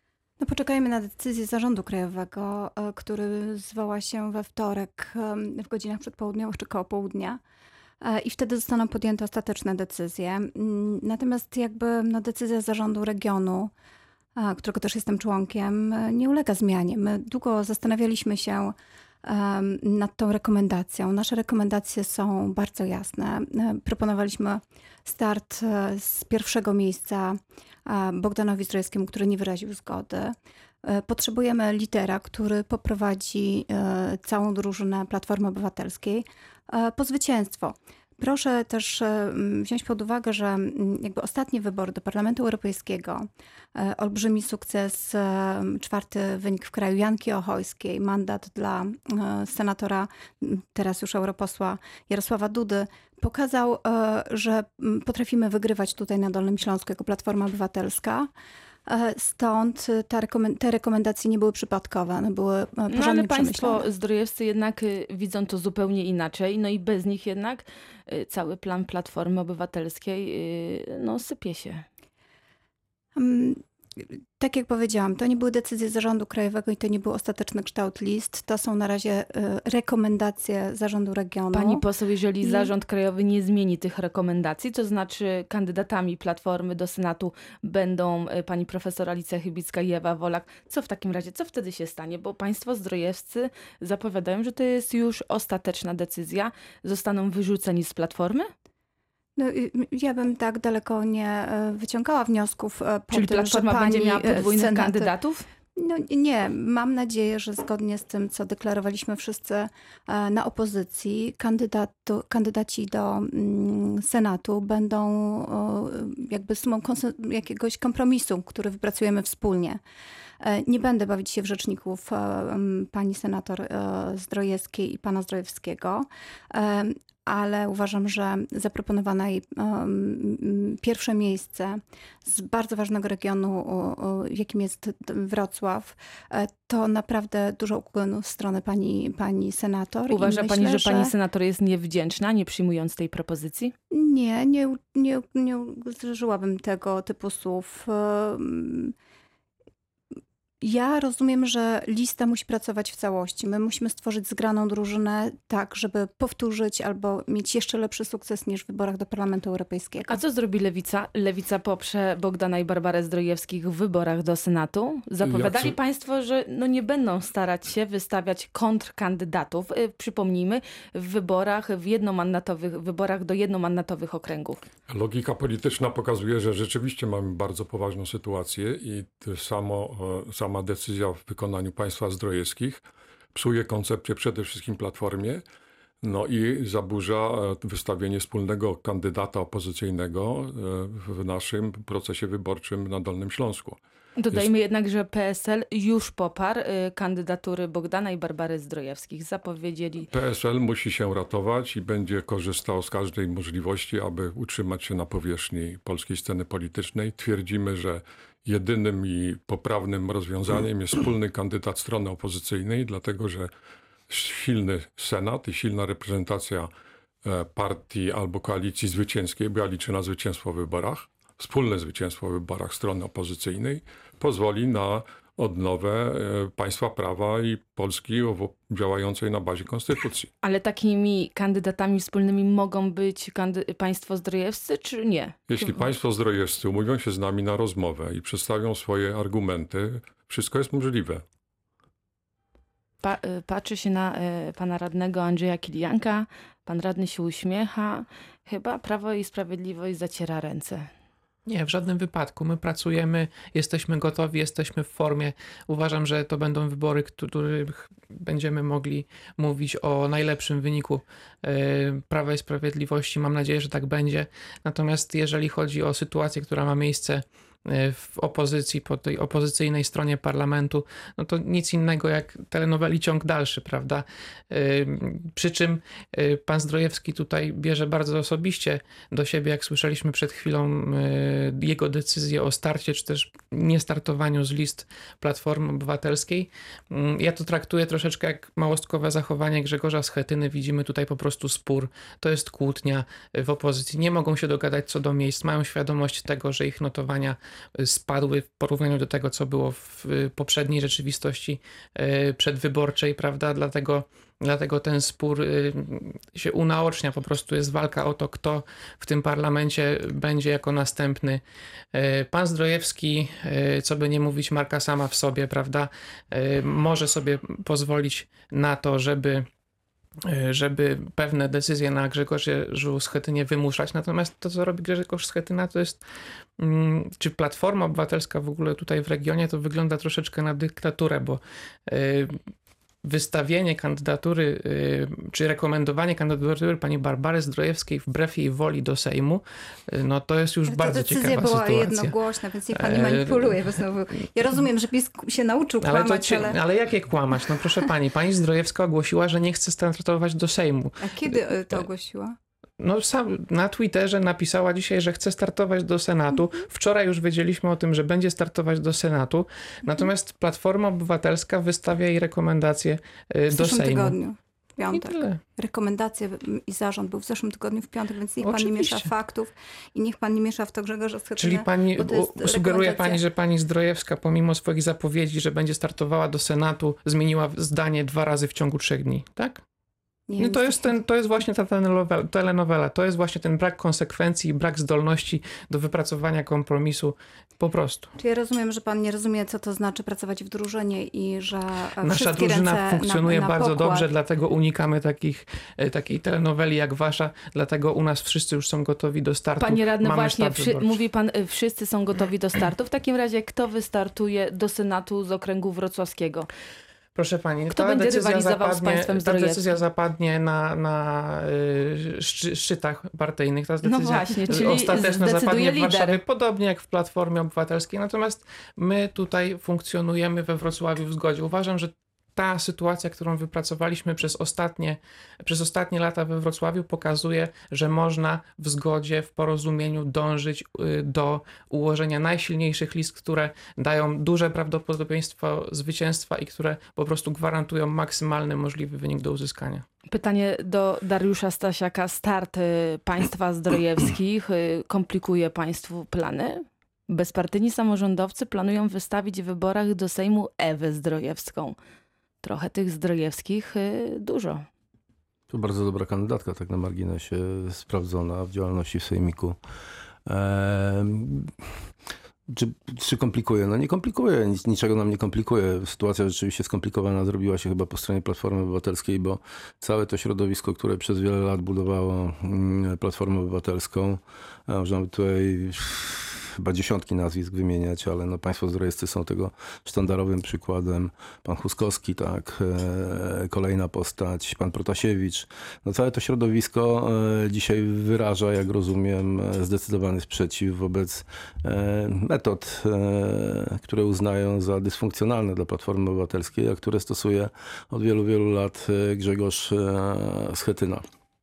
No poczekajmy na decyzję Zarządu Krajowego, e, który zwoła się we wtorek w godzinach przedpołudniowych czy koło południa. E, I wtedy zostaną podjęte ostateczne decyzje. Mm, natomiast jakby no, decyzja zarządu regionu, e, którego też jestem członkiem, nie ulega zmianie. My długo zastanawialiśmy się, nad tą rekomendacją. Nasze rekomendacje są bardzo jasne. Proponowaliśmy start e, z pierwszego miejsca Bogdanowi Zdrojewskiemu, który nie wyraził zgody. E, potrzebujemy litera, który poprowadzi e, całą drużynę Platformy Obywatelskiej po zwycięstwo. Proszę też e, wziąć pod uwagę, że jakby ostatnie wybory do Parlamentu Europejskiego, e, olbrzymi sukces, e, czwarty wynik w kraju Janki Ochojskiej, mandat dla senatora, teraz już europosła Jarosława Dudy, pokazał, że potrafimy wygrywać tutaj na Dolnym Śląsku jako Platforma Obywatelska. E, stąd te rekomendacje nie były przypadkowe, one były porządnie no, ale państwo zdrojewscy jednak y, widzą to zupełnie inaczej, no i bez nich jednak y, cały plan Platformy Obywatelskiej y, no, sypie się. Tak jak powiedziałam, to nie były decyzje Zarządu Krajowego i to nie był ostateczny kształt list. To są na razie y, rekomendacje Zarządu Regionu. Pani poseł, jeżeli I... Zarząd Krajowy nie zmieni tych rekomendacji, to znaczy kandydatami Platformy do Senatu będą y, pani profesor Alicja Chybicka i Ewa Wolak. Co w takim razie, co wtedy się stanie? Bo państwo zdrojewscy zapowiadają, że to jest już ostateczna decyzja. Zostaną wyrzuceni z Platformy? No, ja bym tak daleko nie e, wyciągała wniosków e, po Czyli tym, Platforma że będzie miała e, podwójnych senaty... kandydatów? No nie, mam nadzieję, że zgodnie z tym, co deklarowaliśmy wszyscy na opozycji, kandydatu, kandydaci do mm, Senatu będą jakby sumą jakiegoś kompromisu, który wypracujemy wspólnie. Nie będę bawić się w rzeczników pani senator Zdrojewskiej i pana Zdrojewskiego, ale uważam, że zaproponowane jej pierwsze miejsce z bardzo ważnego regionu, jakim jest Wrocław, e, to naprawdę dużo ukłonu w stronę pani, pani senator. Uważa myślę, pani, że, że pani senator jest niewdzięczna, nie przyjmując tej propozycji? Nie, nie, nie, nie użyłabym tego typu słów Ja rozumiem, że lista musi pracować w całości. My musimy stworzyć zgraną drużynę tak, żeby powtórzyć albo mieć jeszcze lepszy sukces niż w wyborach do Parlamentu Europejskiego. A co zrobi Lewica? Lewica poprze Bogdana i Barbarę Zdrojewskich w wyborach do Senatu. Zapowiadali Jak państwo, że no nie będą starać się wystawiać kontrkandydatów. Y, Przypomnijmy, w wyborach, w jednomandatowych wyborach do jednomandatowych okręgów. Logika polityczna pokazuje, że rzeczywiście mamy bardzo poważną sytuację i to samo, e, sama decyzja w wykonaniu państwa zdrojewskich psuje koncepcję przede wszystkim Platformie, no i zaburza e, wystawienie wspólnego kandydata opozycyjnego e, w naszym procesie wyborczym na Dolnym Śląsku. Dodajmy jednak, że PSL już poparł y, kandydatury Bogdana i Barbary Zdrojewskich. Zapowiedzieli PSL musi się ratować i będzie korzystał z każdej możliwości, aby utrzymać się na powierzchni polskiej sceny politycznej. Twierdzimy, że jedynym i poprawnym rozwiązaniem jest wspólny kandydat strony opozycyjnej, dlatego że silny Senat i silna reprezentacja e, partii albo koalicji zwycięskiej, bo ja liczę na zwycięstwo w wyborach, wspólne zwycięstwo w wyborach strony opozycyjnej, pozwoli na odnowę e, państwa prawa i Polski działającej na bazie konstytucji. Ale takimi kandydatami wspólnymi mogą być państwo zdrojewscy, czy nie? Jeśli państwo zdrojewscy umówią się z nami na rozmowę i przedstawią swoje argumenty, wszystko jest możliwe. Pa- y, patrzy się na y, pana radnego Andrzeja Kilianka. Pan radny się uśmiecha. Chyba Prawo i Sprawiedliwość zaciera ręce. Nie, w żadnym wypadku. My pracujemy, jesteśmy gotowi, jesteśmy w formie. Uważam, że to będą wybory, których będziemy mogli mówić o najlepszym wyniku e, Prawa i Sprawiedliwości. Mam nadzieję, że tak będzie. Natomiast jeżeli chodzi o sytuację, która ma miejsce w opozycji, po tej opozycyjnej stronie parlamentu, no to nic innego jak telenoweli ciąg dalszy, prawda? E, Przy czym e, pan Zdrojewski tutaj bierze bardzo osobiście do siebie, jak słyszeliśmy przed chwilą, e, jego decyzję o starcie, czy też niestartowaniu z list Platformy Obywatelskiej. Mm, Ja to traktuję troszeczkę jak małostkowe zachowanie Grzegorza Schetyny. Widzimy tutaj po prostu spór. To jest kłótnia w opozycji. Nie mogą się dogadać co do miejsc. Mają świadomość tego, że ich notowania spadły w porównaniu do tego, co było w poprzedniej rzeczywistości y, przedwyborczej, prawda? Dlatego Dlatego ten spór y, się unaocznia. Po prostu jest walka o to, kto w tym parlamencie będzie jako następny. Y, Pan Zdrojewski, co by nie mówić, marka sama w sobie, prawda, może sobie pozwolić na to, żeby żeby pewne decyzje na Grzegorzu Schetynie wymuszać. Natomiast to, co robi Grzegorz Schetyna, to jest, mm, czy Platforma Obywatelska w ogóle tutaj w regionie, to wygląda troszeczkę na dyktaturę, bo y, wystawienie kandydatury, y, czy rekomendowanie kandydatury pani Barbary Zdrojewskiej wbrew jej woli do Sejmu, y, no to jest już bardzo decyzja ciekawa była sytuacja. jednogłośna, więc niech pani E, manipuluje. Bo znowu, ja rozumiem, że PiS się nauczył Ale, kłamać, ale... ale jakie kłamać? No proszę pani, pani Zdrojewska ogłosiła, że nie chce startować do Sejmu. A kiedy e, to ogłosiła? No sam na Twitterze napisała dzisiaj, że chce startować do Senatu. Wczoraj już wiedzieliśmy o tym, że będzie startować do Senatu. Natomiast Platforma Obywatelska wystawia jej rekomendacje y, W do zeszłym Sejmu. tygodniu, w piątek. Rekomendacje i zarząd był w zeszłym tygodniu w piątek, więc niech pan nie miesza Oczywiście. faktów i niech pan nie miesza w to Grzegorza Schetyna. Czyli pani sugeruje pani, że pani Zdrojewska, pomimo swoich zapowiedzi, że będzie startowała do Senatu, zmieniła zdanie dwa razy w ciągu trzech dni, tak? Nie No to jest, ten, to jest właśnie ta telenowela, telenowela, to jest właśnie ten brak konsekwencji i brak zdolności do wypracowania kompromisu po prostu. Czy ja rozumiem, że pan nie rozumie, co to znaczy pracować w drużynie i że e, Nasza drużyna ręce funkcjonuje na, na bardzo pokład. dobrze, dlatego unikamy takich, e, takiej telenoweli jak wasza, dlatego u nas wszyscy już są gotowi do startu. Panie radny, Mamy właśnie wszy- mówi pan, y, wszyscy są gotowi do startu. W takim razie kto wystartuje do Senatu z okręgu wrocławskiego? Proszę pani, Kto ta będzie decyzja zapadnie, ta decyzja zapadnie na, na y, szczy, szczytach partyjnych. Ta decyzja właśnie, czyli ostateczna zapadnie w lider. Warszawie, podobnie jak w Platformie Obywatelskiej. Natomiast my tutaj funkcjonujemy we Wrocławiu w zgodzie. Uważam, że ta sytuacja, którą wypracowaliśmy przez ostatnie, przez ostatnie lata we Wrocławiu, pokazuje, że można w zgodzie, w porozumieniu dążyć y, do ułożenia najsilniejszych list, które dają duże prawdopodobieństwo zwycięstwa i które po prostu gwarantują maksymalny możliwy wynik do uzyskania. Pytanie do Dariusza Stasiaka. Start y, państwa zdrojewskich y, komplikuje państwu plany? Bezpartyjni samorządowcy planują wystawić w wyborach do Sejmu Ewę Zdrojewską. Trochę tych Zdrojewskich y, dużo. To bardzo dobra kandydatka, tak na marginesie, sprawdzona w działalności w Sejmiku. Czy, czy komplikuje? No nie komplikuje, nic, niczego nam nie komplikuje. Sytuacja rzeczywiście skomplikowana zrobiła się chyba po stronie Platformy Obywatelskiej, bo całe to środowisko, które przez wiele lat budowało mm, Platformę Obywatelską, można by tutaj chyba dziesiątki nazwisk wymieniać, ale no państwo zdrojewscy są tego sztandarowym przykładem. Pan Huskowski, tak, e, kolejna postać, pan Protasiewicz. No całe to środowisko e, dzisiaj wyraża, jak rozumiem, e, zdecydowany sprzeciw wobec metod, które uznają za dysfunkcjonalne dla Platformy Obywatelskiej, a które stosuje od wielu, wielu lat Grzegorz Schetyna.